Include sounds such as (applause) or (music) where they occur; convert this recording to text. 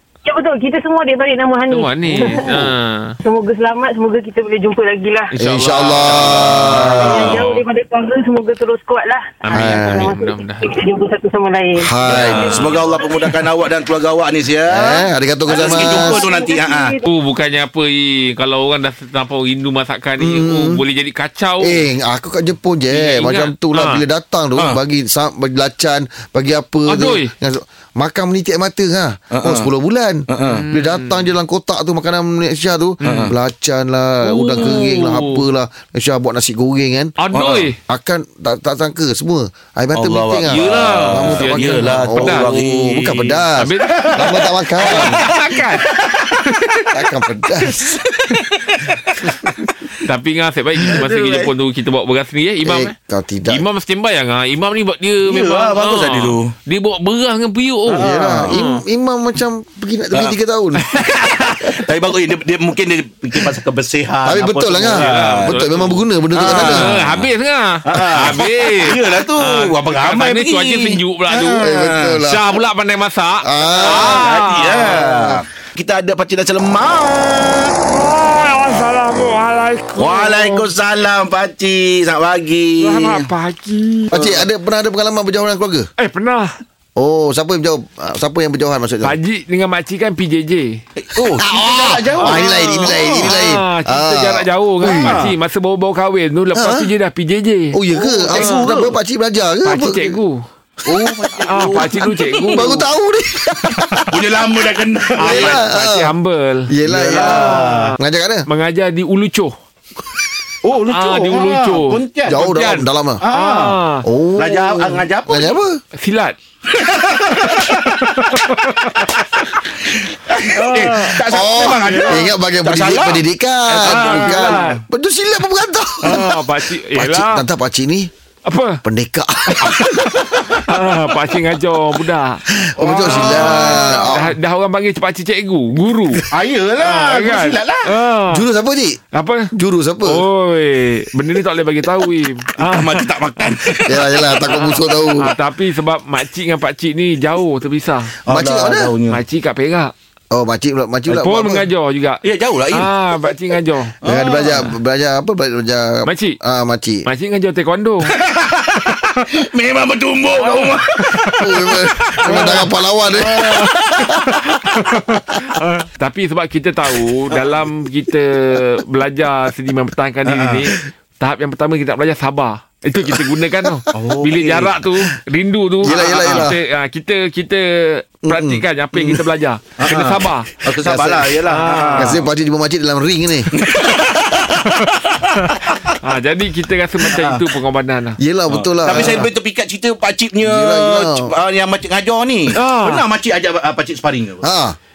Ya betul, kita semua dia balik nama Hanis. Tu (laughs) (laughs) Anis. Ha. Semoga selamat, semoga kita boleh jumpa lagi lah. InsyaAllah Yang jauh daripada keluarga, semoga terus kuat lah. Amin, Ah, amin. masa Mudah-mudahan. Kita jumpa satu sama lain. Hai Ah. Semoga Allah permudahkan awak dan keluarga awak Anis ya. Eh, ada kata Ada rezeki jumpa Kuzamas tu nanti. Ha. ha. Oh bukannya apa eh. Kalau orang dah terlampau rindu masakan ni hmm. oh, Boleh jadi kacau Eh, aku kat Jepun je. Ingat, ingat. Macam tu lah Ha. Ah, bila datang tu Ha. bagi sam, bagi lacan, bagi apa Adoi. tu. Dengan- Makan menitik mata ha. Ha, Oh, ha. 10 bulan. ha. Bila datang je dalam kotak tu makanan Malaysia tu, belacan lah, udang Oh. Ah, kering lah, apalah. Malaysia buat nasi goreng kan. Aduh Akan tak, tak sangka semua Air mata Ha, Allah menitik Allah. lah Yelah. Lama tak makan Yelah, pedas. oh, Bukan pedas Habis (laughs) Lama tak makan Makan Takkan pedas Tapi ngah Asyik baik kita Masa ke Jepun tu Kita bawa beras sendiri eh Imam Eh, eh, kau tidak Imam standby yang ah. Imam ni buat dia Ya, ah, memang bagus lah dia tu. Dia bawa beras dengan periuk oh. Ah, Yelah, im, Imam macam pergi nak Ah. tepi 3 tahun Tapi bagus dia, dia mungkin dia fikir pasal kebersihan. Tapi apa betul lah semua. kan Betul memang berguna benda tu kat sana Ah, habis ngah. Habis. Yelah tu. Apa ramai ni pergi. cuaca sejuk pula tu. Ah, Eh, betul lah. Syah pula pandai masak. Ah, Jadi ya. Kita ada Pakcik Nasi Lemak. Assalamualaikum. Waalaikumsalam Pakcik. Selamat pagi. Selamat pagi. Pakcik ada pernah ada pengalaman berjauhan dengan keluarga? Eh pernah Oh, siapa yang berjauh? ah, Siapa yang berjauhan maksudnya? Pakcik dengan makcik kan PJJ (laughs) Oh, jarak jauh. Ah, ini lain, ini lain, ini lain. ah, Kita jarak jauh kan Pakcik masa baru-baru kahwin tu Lepas tu dia dah PJJ Oh, ya ke? Apa kenapa pakcik belajar ke? Pakcik Apa? cikgu Oh, ah, Pakcik tu cikgu baru tahu ni. Punya lama dah kenal. ah, Yelah, pak- Pakcik ah. humble Yelah, ya. Mengajar kat mana? Mengajar di Ulucoh Oh, Ah, dia lucu. Pontian. Jauh Pontian. dalam, dalam lah. ah. Oh. Belajar ah, ngajar apa? Belajar apa? Silat Eh, tak salah Oh, memang ada. ingat bagian Tak pendidik, salah. pendidikan. Ah, Bukan. salah. Betul silap apa berantau? ah, Pakcik Pakcik, Yelah tante pakcik ni Apa (laughs) pendekar. ah, Pakcik ngajar orang budak Ah. Oh, betul Ah, silap. dah, dah orang panggil pakcik cikgu Guru Ah, yelah. Guru silat lah. ah. Jurus apa, cik? Apa Jurus apa? Oh. Oi, benda ni tak boleh bagi tahu. Im. Ah, Mati tak makan. Yalah, yalah. Takut musuh (laughs) tahu. ah, tapi sebab makcik dengan pakcik ni jauh terpisah. Makcik kat Alah, mana? jauhnya. Makcik kat Perak. Oh, makcik pula. Makcik pula. Pun buat apa? mengajar juga. Ya, jauh lah. Il. Ah, makcik mengajar. Jangan ah. belajar belajar apa belajar Makcik. Ah makcik. (laughs) Makcik mengajar taekwondo. Memang bertumbuk kat (laughs) rumah. Oh, memang memang tak apa lawan Ah. eh. tapi sebab kita (laughs) tahu dalam kita belajar seni mempertahankan diri ni, Ah. tahap yang pertama kita nak belajar sabar. Itu kita gunakan (laughs) tu. Bila jarak tu, rindu tu. Oh, Yelah, yelah, yelah. Kita, ah, kita kita praktikan apa yang kita belajar. Ah. Kena sabar. lah. Aku sabarlah. Yelah. Rasanya pakcik jumpa makcik dalam ring ni. Ha, jadi kita rasa macam Ah. itu pengorbanan lah. Yelah betul lah. Tapi saya boleh terpikat cerita pakcik punya Yelah, yelah. c- ah, yang makcik ngajar ni. Ah. Pernah makcik ajak ah, pakcik sparring ke? ha